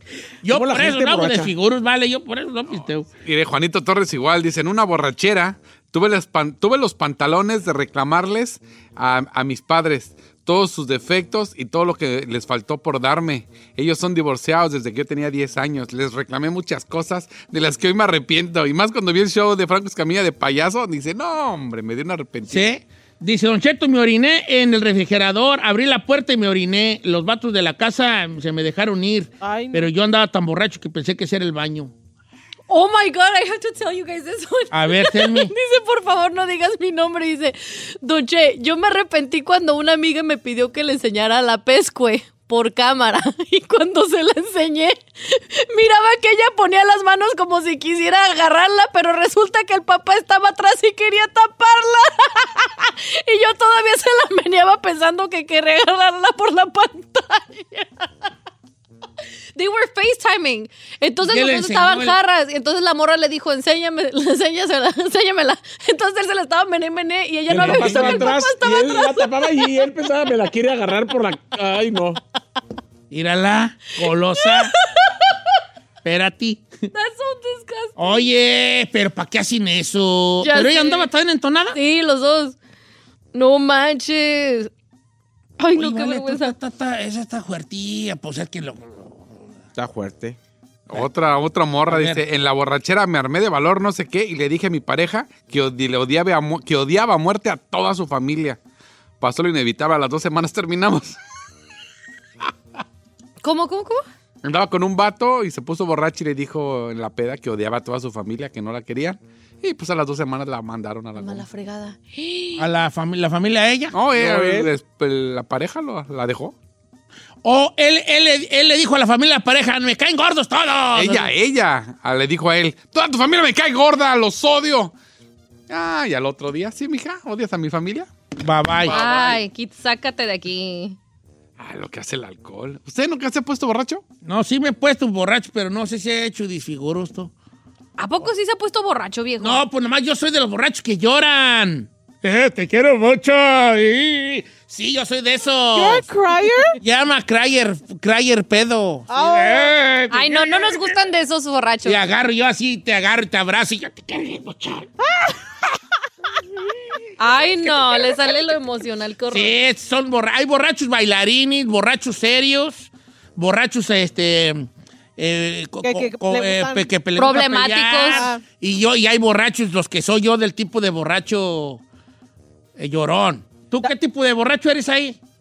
Yo por Como la eso gente no hago borracha. desfiguros, vale, yo por eso no pisteo. Y de Juanito Torres igual, dice, en una borrachera tuve, las pan- tuve los pantalones de reclamarles a, a mis padres todos sus defectos y todo lo que les faltó por darme. Ellos son divorciados desde que yo tenía 10 años. Les reclamé muchas cosas de las que hoy me arrepiento. Y más cuando vi el show de Franco Escamilla de payaso, dice, no, hombre, me dio una arrepentida. Sí. Dice, Don Cheto, me oriné en el refrigerador, abrí la puerta y me oriné. Los vatos de la casa se me dejaron ir. Ay, no. Pero yo andaba tan borracho que pensé que ese era el baño. Oh my God, I have to tell you guys this one. A ver, tell me. Dice, por favor, no digas mi nombre. Dice, Don Che, yo me arrepentí cuando una amiga me pidió que le enseñara la pescue por cámara. Y cuando se la enseñé, miraba que ella ponía las manos como si quisiera agarrarla, pero resulta que el papá estaba atrás y quería taparla. Y yo todavía se la meneaba pensando que quería agarrarla por la pantalla. They were FaceTiming. Entonces ¿Qué le nosotros enseñó estaban el- jarras. Entonces la morra le dijo, enséñame, enséñasela, enséñamela. Entonces él se la estaba mené, mené y ella el no había papá visto estaba que el papá atrás estaba y él atrás. la tapaba y él pensaba, me la quiere agarrar por la... Ay, no. Mírala, golosa. Espérate. That's so disgusting. Oye, pero ¿para qué hacen eso? Ya pero sé. ella andaba tan entonada. Sí, los dos. No manches. Ay, no, Oye, qué vale, vergüenza. ta, ta, ta, esa está fuertilla, pues es que lo... Está fuerte. Otra, otra morra A ver. dice, en la borrachera me armé de valor, no sé qué, y le dije a mi pareja que, odi- le odiaba, a mu- que odiaba a muerte a toda su familia. Pasó lo inevitable, a las dos semanas terminamos. ¿Cómo, cómo, cómo? Andaba con un vato y se puso borracho y le dijo en la peda que odiaba a toda su familia, que no la querían. Y pues a las dos semanas la mandaron a la... Mala goma. fregada. A la, fami- la familia de ella. No, eh, No, él. des- el- la pareja lo- la dejó. O él, él, él, le dijo a la familia de la pareja, me caen gordos todos. ella, ella ah, le dijo a él, toda tu familia me cae gorda, los odio. Ah, y al otro día, sí, mija, odias a mi familia. Bye, bye. Ay, Kit, sácate de aquí. Ah, lo que hace el alcohol. ¿Usted nunca se ha puesto borracho? No, sí me he puesto borracho, pero no sé si he hecho disfiguros. tú. ¿A poco sí se ha puesto borracho, viejo? No, pues nomás yo soy de los borrachos que lloran. Eh, te quiero mucho. y- Sí, yo soy de esos. ¿You're a crier? Llama Cryer, Cryer pedo. Oh. Eh, Ay, no, no nos gustan de esos borrachos. Te agarro yo así, te agarro y te abrazo y yo te quiero mucho. Ay, no, le sale lo emocional, qué horror. Sí, son borra- hay borrachos bailarines, borrachos serios, borrachos este eh, co- Que- que- co- co- le eh, gustan pe- que pelean para problemáticos. pelear. Ah. Y yo y hay borrachos, los que soy yo del tipo de borracho eh, llorón. ¿Tú qué tipo de borracho eres ahí?